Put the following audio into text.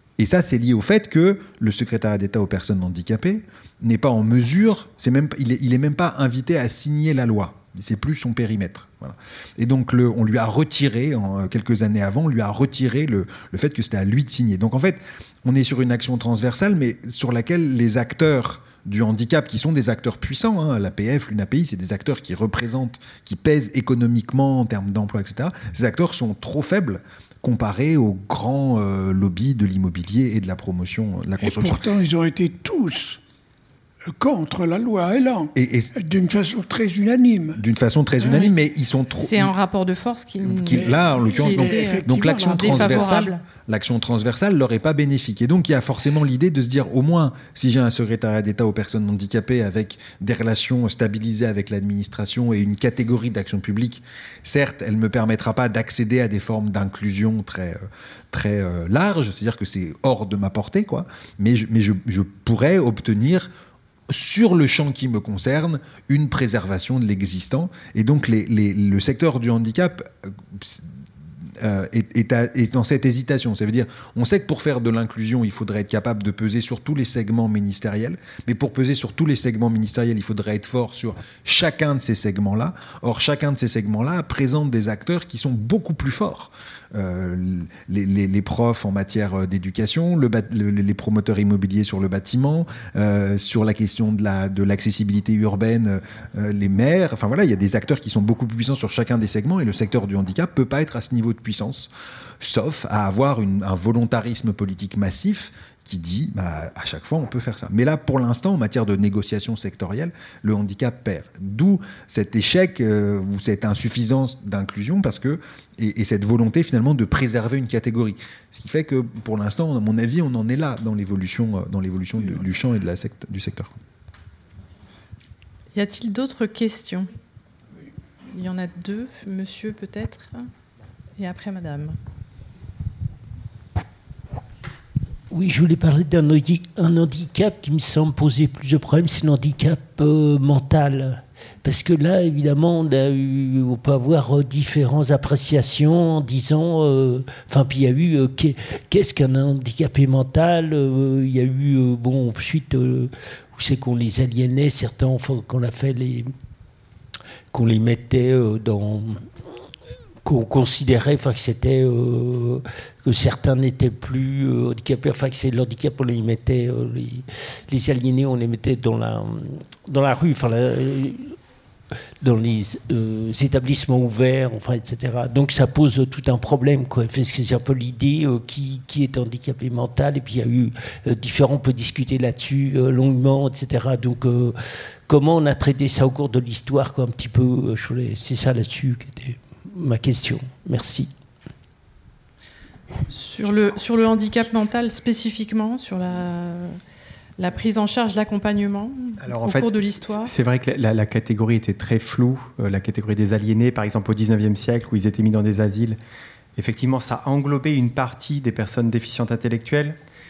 Et ça, c'est lié au fait que le secrétariat d'État aux personnes handicapées n'est pas en mesure, même, il n'est est même pas invité à signer la loi. C'est plus son périmètre. Et donc le, on lui a retiré, en, quelques années avant, on lui a retiré le, le fait que c'était à lui de signer. Donc en fait, on est sur une action transversale, mais sur laquelle les acteurs du handicap, qui sont des acteurs puissants. Hein. L'APF, l'UNAPI, c'est des acteurs qui représentent, qui pèsent économiquement en termes d'emploi, etc. Ces acteurs sont trop faibles comparés aux grands euh, lobbies de l'immobilier et de la promotion, de la construction. Et pourtant, ils ont été tous contre la loi Elan, et, d'une façon très unanime. D'une façon très unanime, mais ils sont trop. C'est un rapport de force qui. qui là, en l'occurrence, donc, donc l'action transversale l'action transversale leur est pas bénéfique. Et donc il y a forcément l'idée de se dire au moins si j'ai un secrétariat d'État aux personnes handicapées avec des relations stabilisées avec l'administration et une catégorie d'action publique, certes, elle ne me permettra pas d'accéder à des formes d'inclusion très euh, très euh, larges, c'est-à-dire que c'est hors de ma portée, quoi. Mais je, mais je, je pourrais obtenir sur le champ qui me concerne, une préservation de l'existant. Et donc le secteur du handicap euh, euh, est, dans cette hésitation. Ça veut dire, on sait que pour faire de l'inclusion, il faudrait être capable de peser sur tous les segments ministériels, mais pour peser sur tous les segments ministériels, il faudrait être fort sur chacun de ces segments-là. Or, chacun de ces segments-là présente des acteurs qui sont beaucoup plus forts. Euh, les, profs en matière euh, d'éducation, les promoteurs immobiliers sur le bâtiment, euh, sur la question de l'accessibilité urbaine, les maires. Enfin voilà, il y a des acteurs qui sont beaucoup plus puissants sur chacun des segments et le secteur du handicap peut pas être à ce niveau de puissance, sauf à avoir un volontarisme politique massif qui dit bah, à chaque fois on peut faire ça. Mais là, pour l'instant, en matière de négociation sectorielle, le handicap perd. D'où cet échec euh, ou cette insuffisance d'inclusion parce que et, cette volonté finalement de préserver une catégorie. Ce qui fait que pour l'instant, à mon avis, on en est là dans l'évolution euh, dans l'évolution du, champ et de la du secteur. Y a-t-il d'autres questions? Il y en a deux, monsieur peut-être, et après madame. Oui, je voulais parler d'un handicap qui me semble poser plus de problèmes, c'est l'handicap euh, mental. Parce que là, évidemment, on, peut avoir euh, différentes appréciations en disant. Euh, enfin, puis il y a eu qu'est-ce qu'un handicapé mental Il y a eu, bon, ensuite, où c'est qu'on les aliénait, certains, qu'on a fait les. qu'on les mettait dans qu'on considérait enfin, que c'était euh, que certains n'étaient plus euh, handicapés, enfin que c'est l'handicap, on les mettait, euh, les, les, aliénés, on les mettait dans la, dans la rue, enfin, dans les établissements ouverts, enfin, etc. Donc ça pose tout un problème, quoi, parce que c'est un peu l'idée qui, qui, est handicapé mental, et puis il y a eu différents, on peut discuter là-dessus longuement, etc. Donc comment on a traité ça au cours de l'histoire, quoi, un petit peu, c'est ça là-dessus qui était ma question. Merci. Sur le, sur le handicap mental spécifiquement, sur la, la prise en charge, l'accompagnement au cours de l'histoire C'est vrai que la, catégorie était très floue. Euh, la catégorie des aliénés, par exemple, au 19e siècle, où ils étaient mis dans des asiles, effectivement, ça englobait une partie des personnes déficientes intellectuelles.